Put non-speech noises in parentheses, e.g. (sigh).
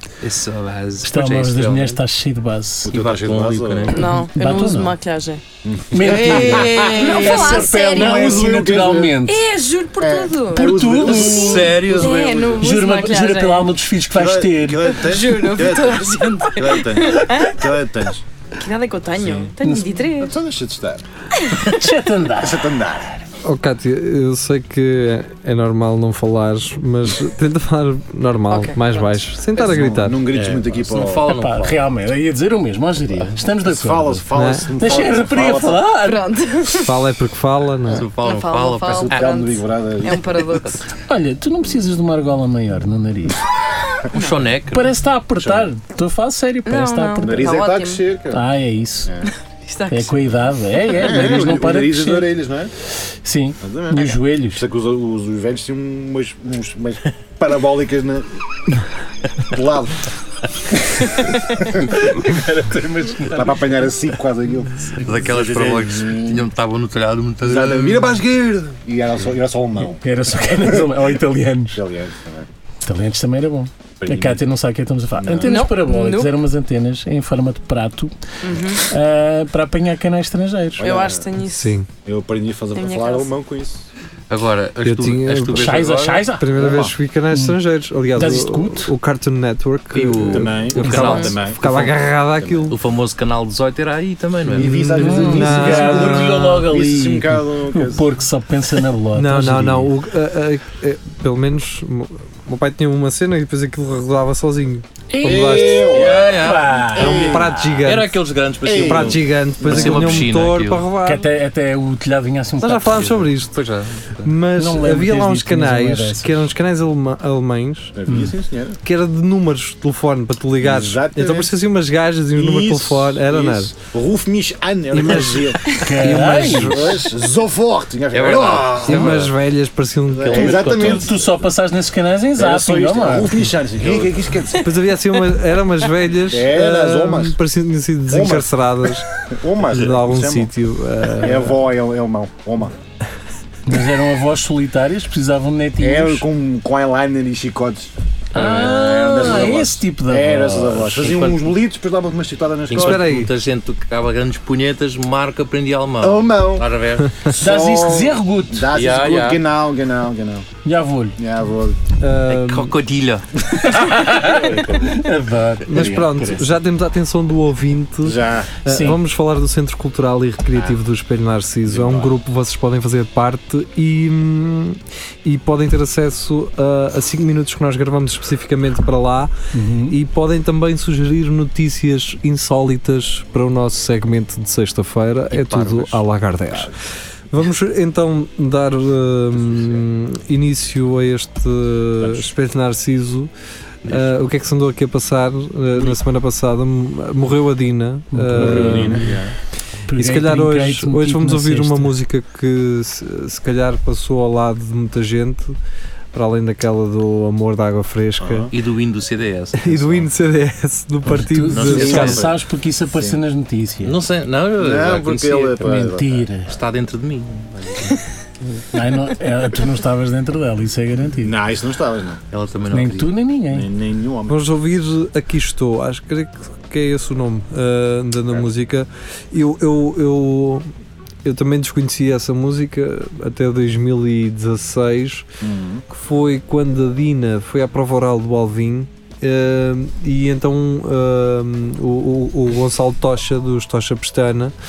É um só base. Este telemóvel das mulheres tá- está cheio de base. O teu E está cheio de batom laço, e ou- caneta. Não, eu não Batom uso não. maquilhagem. Não, Não, vou lá, sério. Não, Não, uso não, naturalmente. É, juro por É. tudo. É Por uso- tudo. uso- Sério? É, não uso Jura, maquilhagem. jura pela alma dos filhos que vais ter. Que idade tens? Juro, por toda a assim. gente. Que idade tens? Que idade tens? Que nada que eu tenho? (laughs) Tenho 23. Só deixa de estar. Deixa-te andar. Deixa de andar. Oh, Cátia, eu sei que é normal não falares, mas tenta falar normal, Ok, mais pronto. baixo, sem estar a gritar. Não grites É, muito aqui Se para não o- fala, não Pá, fala. realmente, eu ia dizer o mesmo, ó geria. Estamos de Se fala, acordo. se fala, Não é? se não Deixa a fala, se rapariga fala, se- falar. Pronto. Fala é porque fala, não Se é? não fala, Não não fala, não fala. fala. parece O um- Ah, telmo de Pronto. Bigorada. É um paradoxo. Olha, tu não precisas de uma argola maior no nariz. Um choneque. Parece que está a apertar. Estou a falar sério, parece que está a não. O apertar. nariz é que Está está a ótimo. crescer, cara. Ah, é isso. Isto há que É ser. com a idade. É, é. O nariz não o para de nariz das crescer. orelhas, não é? Sim. E os Exatamente. Por joelhos. isso é que os, os- os velhos tinham umas, uns- umas parabólicas na... de lado. Dá para apanhar assim quase aquilo. Daquelas parabolas que tinham, estavam no telhado muito Exatamente. Mira para a esquerda! E era só, era só um não. Era só canas ou italianos. Aliás, também. Italianos também era bom. A Cátia não sabe o que é que estamos a falar. Antenas Não. parabólicas Não. Uhum. eram umas antenas em forma de prato ah, para apanhar canais estrangeiros. Eu acho que tenho isso. Sim. Eu aprendi a fazer A minha falar calça. alemão com isso. Agora, as Eu tu, tinha- as tu vês Chaiza, agora- chaiza. Primeira Ah, vez pá. que vi canais estrangeiros. Aliás, Das o- Scoot? o, Cartoon Network E o- eh, Também. eu o ficava, canal também. ficava agarrado àquilo. O famoso canal 18 era aí também, não é? E vi-se às vezes Não, vi-se não, um não, bocado- não. logo vi-se um ali. bocado- O porco só pensa na bolota. Não, ó, não, geria. não. o- a- a- a- pelo menos o meu- o meu pai tinha uma cena e depois aquilo rodava sozinho. Como mudaste. Yeah, yeah. Pá, Era um prato gigante. Era aqueles grandes para um prato gigante, depois Parecia aquilo uma tinha um piscina, motor aquilo. para Que rolar. até, até o telhado vinha assim um Nós já bocado falámos preso. sobre isto. Pois já. Mas Não lembro havia teres lá uns dito, mas não era canais dessas. que eram uns canais alema- alemães Havia, sim, senhora. que era de números de telefone para te ligares. Exatamente. Então parecia assim umas gajas e um número de Isso, telefone. Era nada. isso. Ruf mich an, era Imagina. (laughs) Caralho! Sofort! É E umas velhas pareciam. um Exatamente. Tu, tu só passaste nesses canais em Era zap, só não isto, era é? Ruf mich an. O que é que isto (laughs) quer dizer? Depois havia assim umas. Eram umas velhas. Era, as ah, homas. Pareciam que tinham sido Homas. desencarceradas Oma, de chamam. algum sítio. ah, É avó, é, é o mão. Oma. Mas eram avós solitários, precisavam de netinhos. É com, com eyeliner e chicotes. Ah, esse tipo de Era voz. essas avós. Faziam Enquanto- uns bolitos, depois davam-te uma chicotada nas Enquanto Espera costas. aí. muita gente tocava grandes punhetas, Marco aprendia alemão. Oh, não. Estás a ver? Estás isso dizer, Guto? Das Ja, ist gut, ja. genau, genau, genau. Já vou-lhe. Ja, vou. Ah, Um. Ehm, A crocodilha. Adoro. mas pronto, já temos a atenção do ouvinte. Já. Ah, Sim. Vamos falar do Centro Cultural e Recreativo do Espelho Narciso. É um grupo que vocês podem fazer parte e, hum, e podem ter acesso a 5 minutos que nós gravamos especificamente para lá mhm. Ehm, e podem também sugerir notícias insólitas para o nosso segmento de sexta-feira. É tudo à Lagardère. Vamos então dar hum, início a este Espelho Narciso. Ah, o que é que se andou aqui a passar ah, na semana passada? M- Morreu a Dina. Morreu a Ah, Dina. E se calhar hoje, tipo hoje vamos ouvir uma música que se, se calhar passou ao lado de muita gente, para além daquela do Amor da Água Fresca E do hino do CDS. e do hino CDS do Partido Não de sei se Já Sim. sabes porque isso apareceu nas notícias. Não sei, não, eu já Não, porque conhecia. ele é pá, Mentira. Está dentro de mim. Ai, não- é, tu não estavas dentro dela, isso é garantido. Não, isso não estavas, não. Ela também não nem queria. tu, nem ninguém. Nem, nenhum homem. Vamos ouvir Aqui Estou, acho que creio que- que é esse o nome ah, da, É. da música. Eu, eu, eu, eu também desconhecia essa música até 2016, Uhum. que foi quando a Dina foi à prova oral do Alvin eh, e então eh, o, o- o Gonçalo Tocha, dos Tocha Pestana,